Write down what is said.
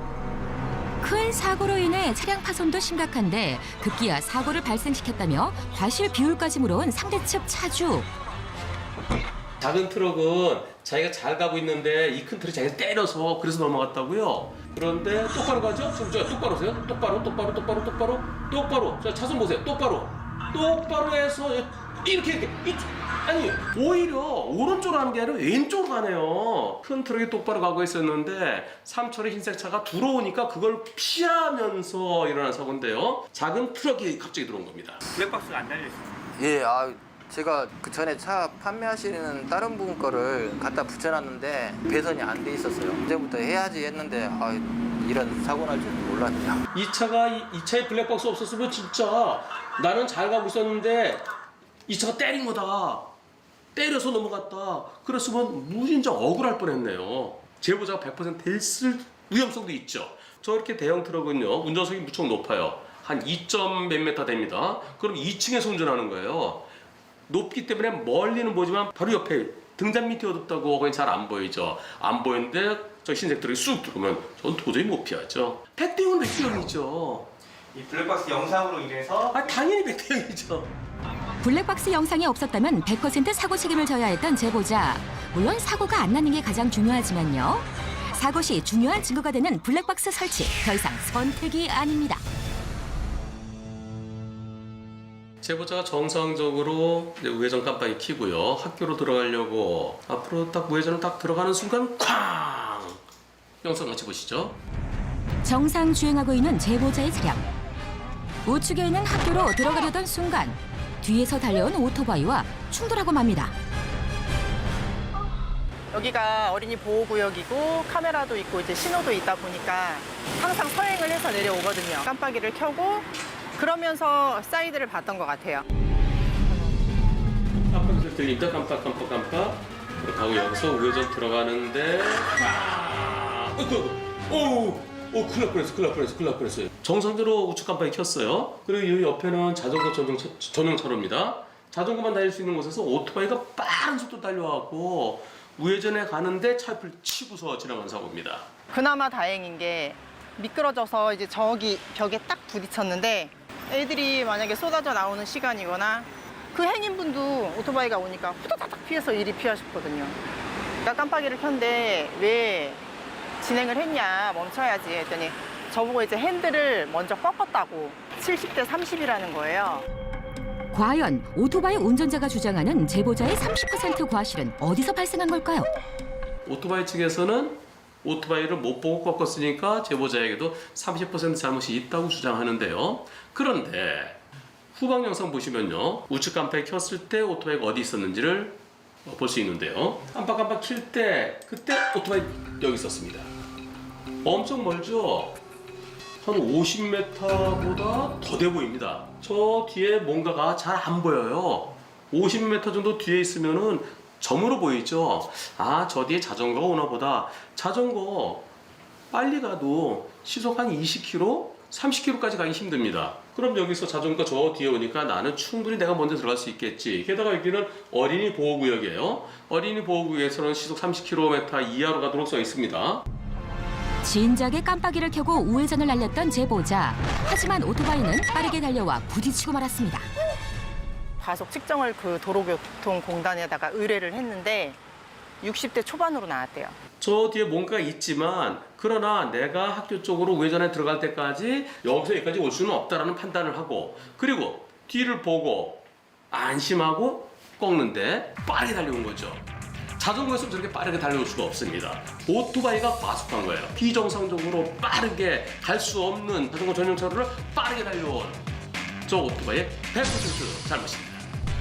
큰 사고로 인해 차량 파손도 심각한데 급기야 사고를 발생시켰다며 과실 비율까지 물어온 상대 측 차주. 작은 트럭은 자기가 잘 가고 있는데 이 큰 트럭이 자기가 때려서 그래서 넘어갔다고요. 그런데 똑바로 가죠? 지금 저 똑바로 세요. 똑바로, 똑바로, 똑바로, 똑바로, 똑바로. 자 차선 보세요. 똑바로, 똑바로 해서 이렇게 이렇게. 이- 아니 오히려 오른쪽으로 하는 게 아니라 왼쪽으로 가네요. 큰 트럭이 똑바로 가고 있었는데 삼철의 흰색 차가 들어오니까 그걸 피하면서 일어난 사고인데요. 작은 트럭이 갑자기 들어온 겁니다. 블랙박스가 안 달려 있어요. 예, 아 제가 그 전에 차 판매하시는 다른 분 거를 갖다 붙여놨는데 배선이 안 돼 있었어요. 이제부터 해야지 했는데 아 이런 사고 날 줄 몰랐네요. 이 차가 이, 이 차에 블랙박스 없었으면 진짜 나는 잘 가고 있었는데 이 차가 때린 거다. 때려서 넘어갔다. 그랬으면 무진자 억울할 뻔했네요. 제보자가 100% 됐을 위험성도 있죠. 저렇게 대형 트럭은요 운전석이 무척 높아요. 한 2점 몇 메타 됩니다. 그럼 2층에서 운전하는 거예요. 높기 때문에 멀리는 보지만 바로 옆에 등잔 밑이 어둡다고 거기 잘안 보이죠. 안 보이는데 저 흰색 트럭이 쑥 들어오면 전 도저히 못 피하죠. 백대형은 백대형이죠. 이 블랙박스 영상으로 인해서 아 당연히 백대형이죠. 블랙박스 영상이 없었다면 100% 사고 책임을 져야 했던 제보자. 물론 사고가 안 나는 게 가장 중요하지만요. 사고 시 중요한 증거가 되는 블랙박스 설치 더 이상 선택이 아닙니다. 제보자가 정상적으로 이제 우회전 깜빡이 켜고요. 학교로 들어가려고 앞으로 딱 우회전을 딱 들어가는 순간 쾅! 영상 같이 보시죠. 정상 주행하고 있는 제보자의 차량. 우측에 있는 학교로 들어가려던 순간 뒤에서 달려온 오토바이와 충돌하고 맙니다. 여기가 어린이 보호구역이고 카메라도 있고 이제 신호도 있다 보니까 항상 서행을 해서 내려오거든요. 깜빡이를 켜고 그러면서 사이드를 봤던 것 같아요. 소리 들리니까 깜빡 깜빡 깜빡. 그렇다고 여기서 우회전 들어가는데. 아! 어이구 어우 어 큰일 날 뻔했어 큰일 날 뻔했어 큰일 날 뻔했어요. 정상적으로 우측 깜빡이 켰어요. 그리고 이 옆에는 자전거 전용, 차- 전용 차로입니다. 자전거만 달릴 수 있는 곳에서 오토바이가 빠른 속도 달려와고 우회전에 가는데 차를 치고서 지나간 사고입니다. 그나마 다행인 게 미끄러져서 이제 저기 벽에 딱 부딪혔는데 애들이 만약에 쏟아져 나오는 시간이거나 그 행인분도 오토바이가 오니까 후다닥 피해서 이리 피하셨거든요. 내가 깜빡이를 켰는데 왜 진행을 했냐 멈춰야지 했더니 저보고 이제 핸들을 먼저 꺾었다고 70대 30이라는 거예요. 과연 오토바이 운전자가 주장하는 제보자의 30% 과실은 어디서 발생한 걸까요? 오토바이 측에서는 오토바이를 못 보고 꺾었으니까 제보자에게도 30% 잘못이 있다고 주장하는데요. 그런데 후방 영상 보시면요. 우측 깜빡이 켰을 때 오토바이가 어디 있었는지를 볼 수 있는데요. 깜빡깜빡 킬 때 그때 오토바이 여기 있었습니다. 엄청 멀죠? 한 50m보다 더 돼 보입니다. 저 뒤에 뭔가가 잘 안 보여요. 50m 정도 뒤에 있으면은 점으로 보이죠? 아, 저 뒤에 자전거가 오나 보다. 자전거 빨리 가도 시속 한 20km, 30km까지 가기 힘듭니다. 그럼 여기서 자전거 저 뒤에 오니까 나는 충분히 내가 먼저 들어갈 수 있겠지. 게다가 여기는 어린이 보호구역이에요. 어린이 보호구역에서는 시속 30km 이하로 가도록 써 있습니다. 진작에 깜빡이를 켜고 우회전을 날렸던 제보자. 하지만 오토바이는 빠르게 달려와 부딪히고 말았습니다. 과속 측정을 그 도로교통공단에다가 의뢰를 했는데 60대 초반으로 나왔대요. 저 뒤에 뭔가가 있지만 그러나 내가 학교 쪽으로 우회전에 들어갈 때까지 여기서 여기까지 올 수는 없다라는 판단을 하고 그리고 뒤를 보고 안심하고 꺾는데 빠르게 달려온 거죠. 자전거에서 저렇게 빠르게 달려올 수가 없습니다. 오토바이가 과속한 거예요. 비정상적으로 빠르게 갈 수 없는 자전거 전용 차로를 빠르게 달려온 저 오토바이의 100% 잘못입니다.